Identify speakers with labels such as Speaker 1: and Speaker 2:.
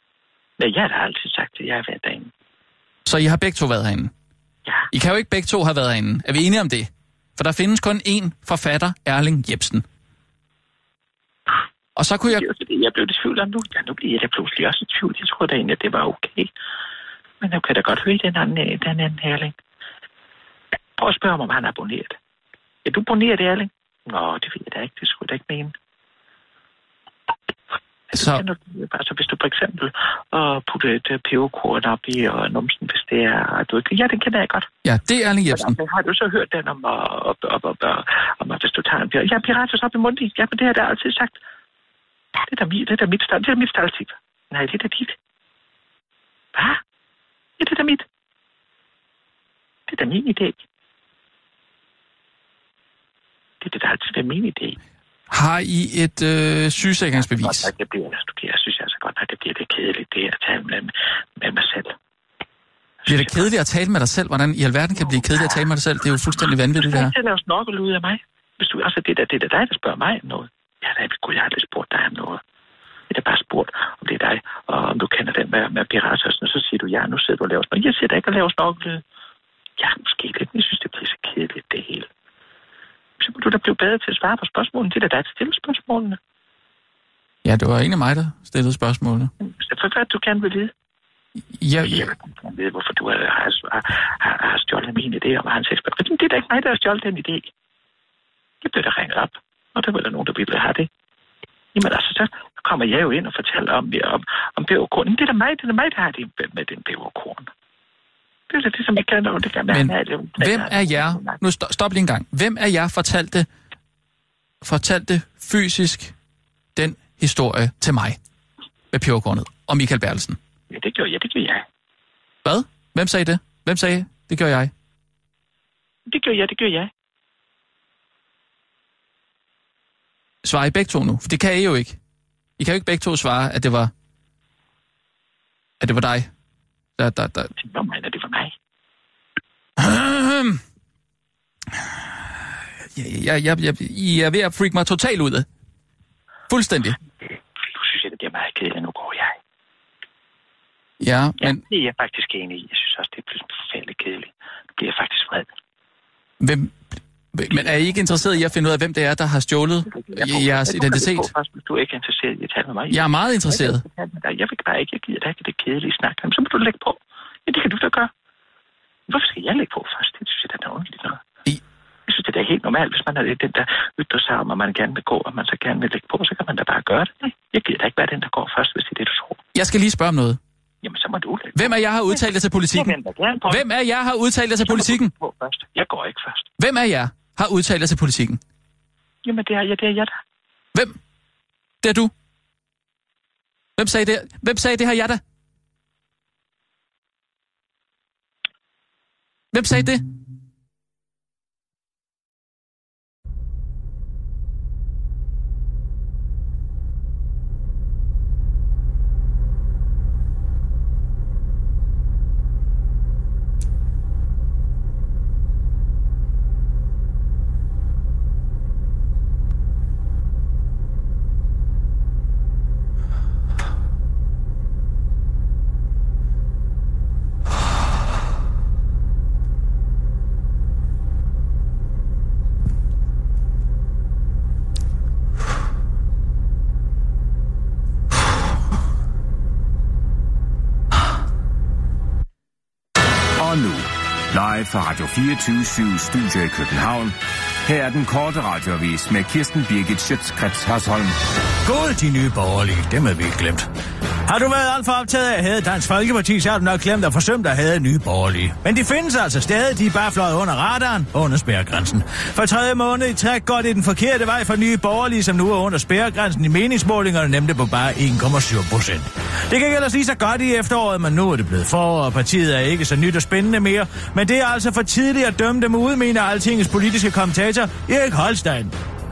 Speaker 1: Men jeg har da altid sagt, at jeg har været derinde.
Speaker 2: Så I har begge to været herinde.
Speaker 1: Ja.
Speaker 2: I kan jo ikke begge to have været herinde. Er vi enige om det? For der findes kun én forfatter, Erling Jebsen. Og så kunne jeg...
Speaker 1: Jeg blev i tvivl om nu. Ja, nu bliver jeg da pludselig også i tvivl. Jeg troede da egentlig, at det var okay. Men jeg kan da godt høre den anden, øh, den anden Erling. Prøv at spørge ham, om han er abonneret. Er du abonneret, Erling? Nå, det ved jeg da ikke. Det skulle jeg da ikke mene.
Speaker 2: Så,
Speaker 1: Kender du, altså, hvis du for eksempel uh, putter et uh, peberkorn op i og numsen, hvis det er... Du, ikke- ja, den kender jeg godt.
Speaker 2: ja, det er Erling Jebsen.
Speaker 1: Men har du så hørt den om, uh, op, op, op, om at hvis du tager en pirat? Ja, pirater op i munden. Ja, men det har jeg altid sagt. Det er da mit, det er da mit, det er mit staltip. Nej, det er da dit. Hvad? Ja, det er da mit. Det er da min idé. Det er da altid været min idé.
Speaker 2: Har I et øh, sygesikringsbevis?
Speaker 1: Nok, det bliver, du jeg synes altså godt nok, det bliver det kedeligt, det at tale med, med mig selv.
Speaker 2: Bliver det kedeligt at tale med dig selv? Hvordan i alverden kan det blive kedeligt at tale med dig selv? Det er jo fuldstændig vanvittigt, det
Speaker 1: Du
Speaker 2: her.
Speaker 1: skal lave snorkel ud af mig. Hvis du, altså, det er da, det er da dig, der spørger mig om noget. Ja, da, gud, jeg har aldrig spurgt dig om noget. Det er da bare spurgt, om det er dig, og om du kender den med, med pirater, og sådan, og så siger du, ja, nu sidder du og laver snorkel. Jeg da ikke at lave snorkel. Ja, måske lidt, men jeg synes, det bliver så kedeligt, det hele. Så må du da blive bedre til at svare på spørgsmålene. Det er da dig, der stiller spørgsmålene.
Speaker 2: Ja, det var egentlig mig, der stillede spørgsmålet.
Speaker 1: Så for hvad du gerne vil vide.
Speaker 2: Ja,
Speaker 1: Jeg
Speaker 2: ja.
Speaker 1: vil gerne vide, hvorfor du har, har, har, har stjålet min idé om hans ekspert. Det er da ikke mig, der har stjålet den idé. Det bliver der ringet op, og der vil der nogen, der vil have det. Jamen altså, så kommer jeg jo ind og fortæller om, om, om peberkorn. Men det er da mig, det er da mig, der har det med den peberkorn. Det er da det, som jeg kender, det kan
Speaker 2: Men
Speaker 1: have det.
Speaker 2: hvem af jer... Nu sto- stop lige en gang. Hvem af jer fortalte, fortalte fysisk den historie til mig med peberkornet og Michael Bertelsen?
Speaker 1: Ja, det gjorde jeg, det gjorde jeg.
Speaker 2: Hvad? Hvem sagde det? Hvem sagde, det gør jeg?
Speaker 1: Det gjorde jeg, det gjorde jeg.
Speaker 2: Svarer I begge to nu? For det kan I jo ikke. I kan jo ikke begge to svare, at det var... At det var dig. Der, der, der.
Speaker 1: Hvor mener det for mig?
Speaker 2: Jeg, jeg, jeg, jeg, I er ved at freak mig totalt ud af. Fuldstændig.
Speaker 1: Nu synes jeg, det bliver meget kedeligt. Nu går jeg.
Speaker 2: Ja,
Speaker 1: Ja,
Speaker 2: men
Speaker 1: det er jeg faktisk enig i. Jeg synes også, det er pludselig forfærdeligt kedeligt. Nu bliver jeg faktisk vred.
Speaker 2: hvem... Men er I ikke interesseret i at finde ud af, hvem det er, der har stjålet jeres identitet?
Speaker 1: Du ikke er interesseret i at tale med mig.
Speaker 2: Jeg er meget interesseret.
Speaker 1: Jeg vil bare ikke, jeg gider da ikke det kedelige snak. Jamen, så må du lægge på. Ja, det kan du da gøre. Hvorfor skal jeg lægge på først? Det synes jeg, det er underligt noget.
Speaker 2: I-
Speaker 1: Jeg synes, det er helt normalt, hvis man er den, der ytrer sig om, at man gerne vil gå, og man så gerne vil lægge på, så kan man da bare gøre det. Jeg gider da ikke være den, der går først, hvis det er det, du tror.
Speaker 2: Jeg skal lige spørge om noget.
Speaker 1: Jamen, så må du lægge
Speaker 2: Hvem af jer har udtalt jer til
Speaker 1: Jeg
Speaker 2: politikken? Hvem af jer har udtalt jer til politikken?
Speaker 1: Jeg går ikke først.
Speaker 2: Hvem af jer har udtalt jer til politikken?
Speaker 1: Jamen, det er jeg, det er jeg da.
Speaker 2: Hvem? Det er du. Hvem sagde det? Hvem sagde det her, jeg da? Hvem sagde det?
Speaker 3: Og nu, live fra Radio 24 Studio i København. Her er den korte radiovis med Kirsten Birgit Schøtzgrads Hasholm.
Speaker 4: God, de nye borgerlige. Dem er vi glemt. Har du været alt for optaget af at have Dansk Folkeparti, så har du nok glemt at forsømt at have nye borgerlige. Men de findes altså stadig. De er bare fløjet under radaren under spærregrænsen. For tredje måned i træk går det den forkerte vej for nye borgerlige, som nu er under spærregrænsen i meningsmålingerne, nemlig på bare 1,7 procent. Det gik ellers lige så godt i efteråret, men nu er det blevet forår, og partiet er ikke så nyt og spændende mere. Men det er altså for tidligt at dømme dem ud, mener altingets politiske kommentator Erik Holstein.